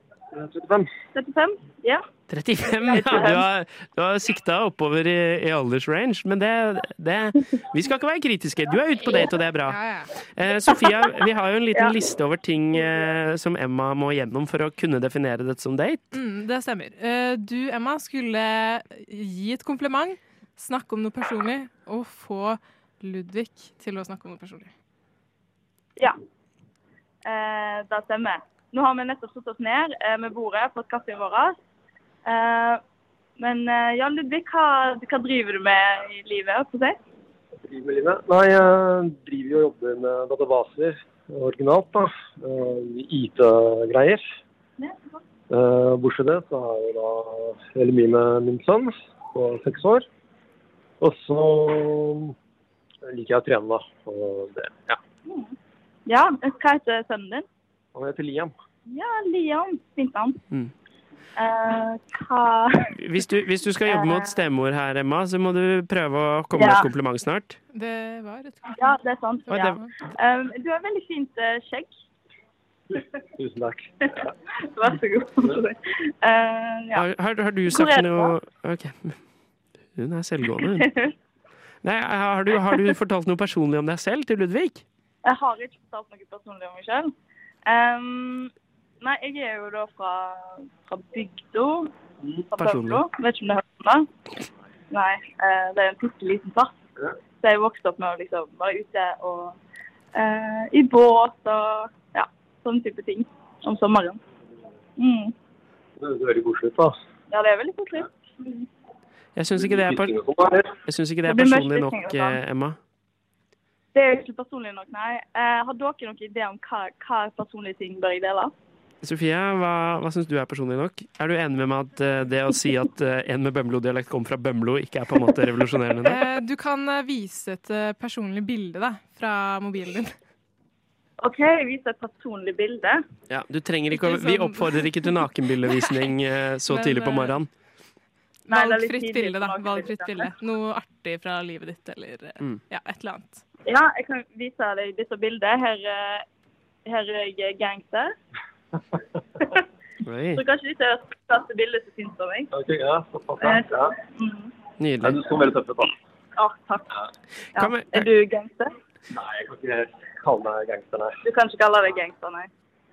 35. 35? Ja. 35, ja. Du har, du har sikta oppover i, i aldersrange, men det, det Vi skal ikke være kritiske. Du er ute på date, og det er bra. Eh, Sofia, vi har jo en liten Ja. liste over ting eh, som Emma må gjennom for å kunne definere dette som date. Mm, det stemmer. Eh, Du, Emma, skulle gi et kompliment, snakke om noe personlig, og få Ludvig til å snakke om noe personlig. Ja. Eh, det stemmer. Nå har vi nettopp satt oss ned eh, med bordet, fått kaffen vår. Eh, men eh, ja, Ludvig, hva, hva driver du med i livet? holdt på å si? Driver med livet. Nei, jeg driver jo og jobber med databaser originalt, da. Eh, IT-greier. Eh, bortsett fra det så er jeg da veldig mye med min sønn på seks år. Og så liker jeg å trene, da. Og det, ja. Ja, hva heter sønnen din? Han heter Liam. Ja, Liam. Fint navn. Mm. Eh, hva Hvis du, hvis du skal jobbe mot stemor her, Emma, så må du prøve å komme Ja. med et kompliment snart. Det var et Ja, det er sant. Oi, ja. det- Eh, du har veldig fint eh, skjegg. Tusen takk. Vær så god. Eh, ja. Har, har, har du Hvor er sagt du noe Ok. Hun er selvgående, hun. Nei, har du, har du fortalt noe personlig om deg selv til Ludvig? Jeg har ikke fortalt noe personlig om meg selv. Ehm, nei, jeg er jo da fra, fra bygda. Fra personlig. Bøvlo. Vet ikke om det hører om det? Nei, eh, det er en bitte liten plass. Så jeg vokste opp med å liksom være ute og eh, i båt og ja, sånne type ting om sommeren. Mm. Det høres veldig koselig ut, da. Ja, det er veldig koselig. Mm. Jeg syns ikke det er, per jeg synes ikke det er Det blir mørkt personlig i nok, senga, da. eh, Emma. Det er jo ikke personlig nok, nei. Eh, har dere noen idé om hva, hva personlige ting bør jeg dele? Sofia, hva, hva syns du er personlig nok? Er du enig med meg at eh, det å si at eh, en med Bømlo-dialekt kom fra Bømlo, ikke er på en måte revolusjonerende? nok? Eh, Du kan eh, vise et eh, personlig bilde da, fra mobilen din. OK, jeg viser et personlig bilde. Ja, du trenger ikke å, Vi oppfordrer ikke til nakenbildevisning eh, så Men, tidlig på eh, morgenen. Nei, det er litt Valgfritt tidlig bilde, for da. mange Valgfritt til å bilde. Noe artig fra livet ditt, eller eh, Mm. ja, et eller annet. Ja, jeg kan vise deg dette bildet. Her, eh, her er jeg gangster. Oi, Så kanskje dette er det første bildet som finnes av meg. Eh, Ok, ja, såpass, ja. ja. nydelig. Nei, du så veldig tøff ut, da. Å, takk. Ja. Kan vi- Er du gangster? Nei, jeg kan ikke kalle meg gangster, nei. Du kan ikke kalle deg gangster, nei.